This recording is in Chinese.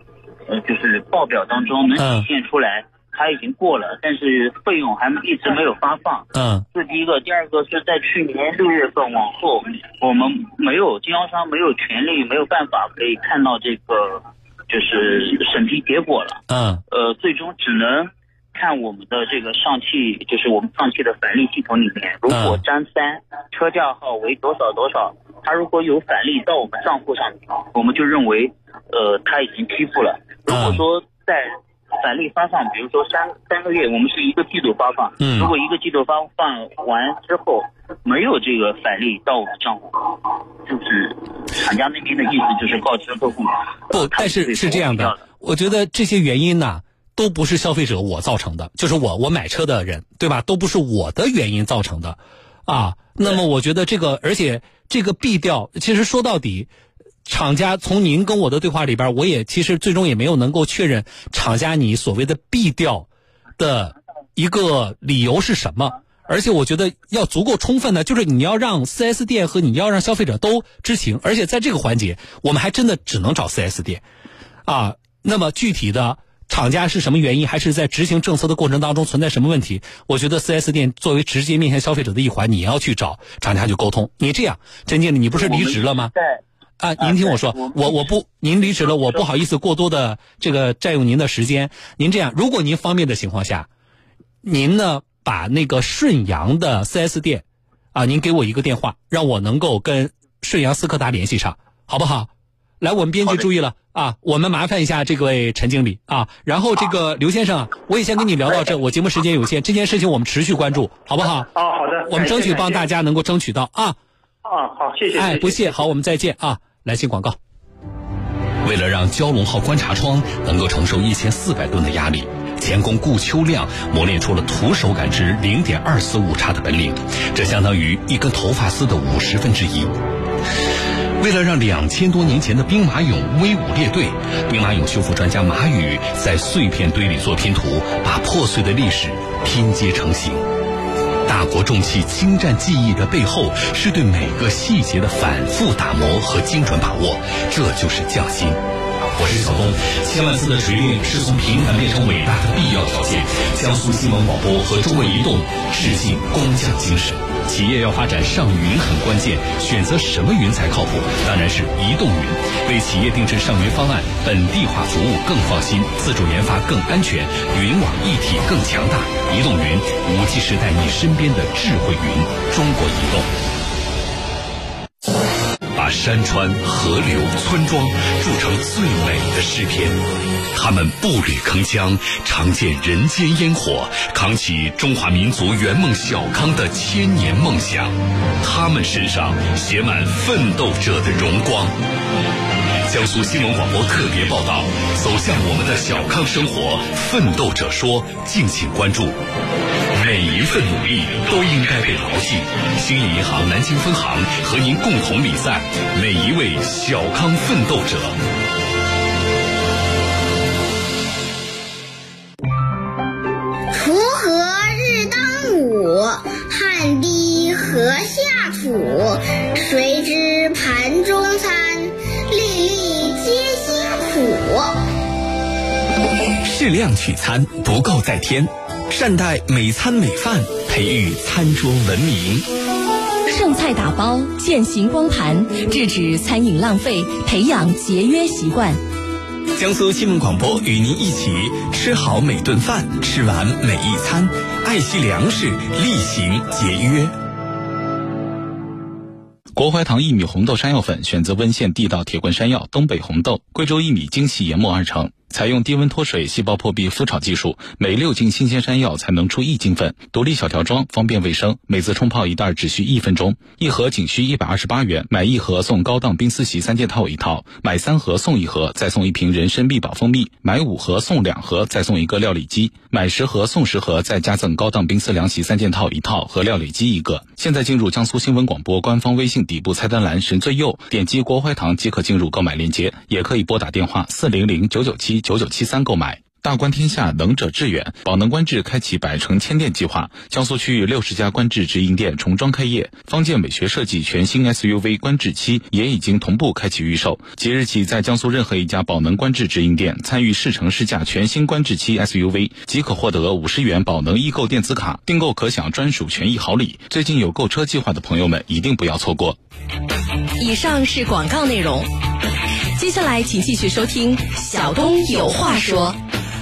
呃就是报表当中能嗯体现出来，它已经过了，但是费用还一直没有发放。嗯这是第一个，第二个是在去年六月份往后，我们没有经销商没有权利，没有办法可以看到这个就是审批结果了。嗯呃，最终只能看我们的这个上汽，就是我们上汽的返利系统里面，如嗯果张三车架号为多少多少，他如果有返利到我们账户上面，我们就认为呃他已经批复了。如嗯果说在返利发放，比如说三三个月，我们是一个季度发放，嗯如果一个季度发放完之后没有这个返利到我们账户，就是厂家那边的意思就是告知客户，呃不，但是是这样的，我觉得这些原因呢、都不是消费者我造成的，就是我我买车的人，对吧？都不是我的原因造成的，啊。那么我觉得这个，而且这个避掉，其实说到底，厂家从您跟我的对话里边，我也其实最终也没有能够确认厂家你所谓的避掉的一个理由是什么。而且我觉得要足够充分的，就是你要让 4S 店和你要让消费者都知情，而且在这个环节，我们还真的只能找 4S 店。啊，那么具体的厂家是什么原因，还是在执行政策的过程当中存在什么问题？我觉得 4S 店作为直接面向消费者的一环，你要去找厂家去沟通。你这样，陈经理，你不是离职了吗？在啊，您听我说，对我们我我不，您离职了，我不好意思过多的这个占用您的时间。您这样，如果您方便的情况下，您呢把那个顺阳的 4S 店啊，您给我一个电话，让我能够跟顺阳斯柯达联系上，好不好？来，我们编好辑的注意了啊，我们麻烦一下这位陈经理啊，然后这个刘先生啊，我也先跟你聊到这，我节目时间有限，这件事情我们持续关注，好不好？哦，好的，我们争取帮大家。家能够争取到啊。啊，好，谢谢。哎，不谢，好，我们再见啊！来信广告。为了让蛟龙号观察窗能够承受一千四百吨的压力，钳工顾秋亮磨练出了徒手感知零点二四误差的本领，这相当于一根头发丝的五十分之一。为了让两千多年前的兵马俑威武列队，兵马俑修复专家马宇在碎片堆里做拼图，把破碎的历史拼接成型。大国重器精湛技艺的背后，是对每个细节的反复打磨和精准把握，这就是匠心。我是小东，千万次的锤炼是从平凡变成伟大的必要条件。江苏新闻广播和中国移动致敬工匠精神。企业要发展上云很关键，选择什么云才靠谱？当然是移动云。为企业定制上云方案，本地化服务更放心，自主研发更安全，云网一体更强大。移动云，五 G 时代你身边的智慧云。中国移动。把山川、河流、村庄铸成最美的诗篇。他们步履铿锵，尝见人间烟火，扛起中华民族圆梦小康的千年梦想。他们身上写满奋斗者的荣光。江苏新闻广播特别报道：走向我们的小康生活，奋斗者说，敬请关注。每一份努力都应该被牢记。兴业银行南京分行和您共同礼赞每一位小康奋斗者。锄禾日当午，汗滴禾下土。谁知盘中餐，粒粒皆辛苦。适量取餐，不够再添。善待每餐每饭，培育餐桌文明。剩菜打包，践行光盘，制止餐饮浪费，培养节约习惯。江苏新闻广播与您一起吃好每顿饭，吃完每一餐，爱惜粮食，厉行节约。国槐堂薏米红豆山药粉选择温县地道铁棍山药、东北红豆、贵州薏米精细研磨而成，采用低温脱水、细胞破壁复炒技术，每六斤新鲜山药才能出一斤粉，独立小条装，方便卫生。每次冲泡一袋只需一分钟，一盒仅需一百二十八元，买一盒送高档冰丝席三件套一套，买三盒送一盒，再送一瓶人参必宝蜂蜜，买五盒送两盒，再送一个料理机，买十盒送十盒，再加赠高档冰丝凉席三件套一套和料理机一个。现在进入江苏新闻广播官方微信底部菜单栏神最右，点击国槐堂即可进入购买链接，也可以拨打电话四零零九九七九九七三购买。大观天下，能者致远。宝能观致开启百城千店计划，江苏区域六十家观致直营店重装开业。方健美学设计全新 SUV 观致七也已经同步开启预售，即日起在江苏任何一家宝能观致直营店参与试乘试驾全新观致七 SUV，即可获得五十元宝能易购电子卡，订购可享专属权益好礼。最近有购车计划的朋友们，一定不要错过。以上是广告内容，接下来请继续收听《小东有话说》。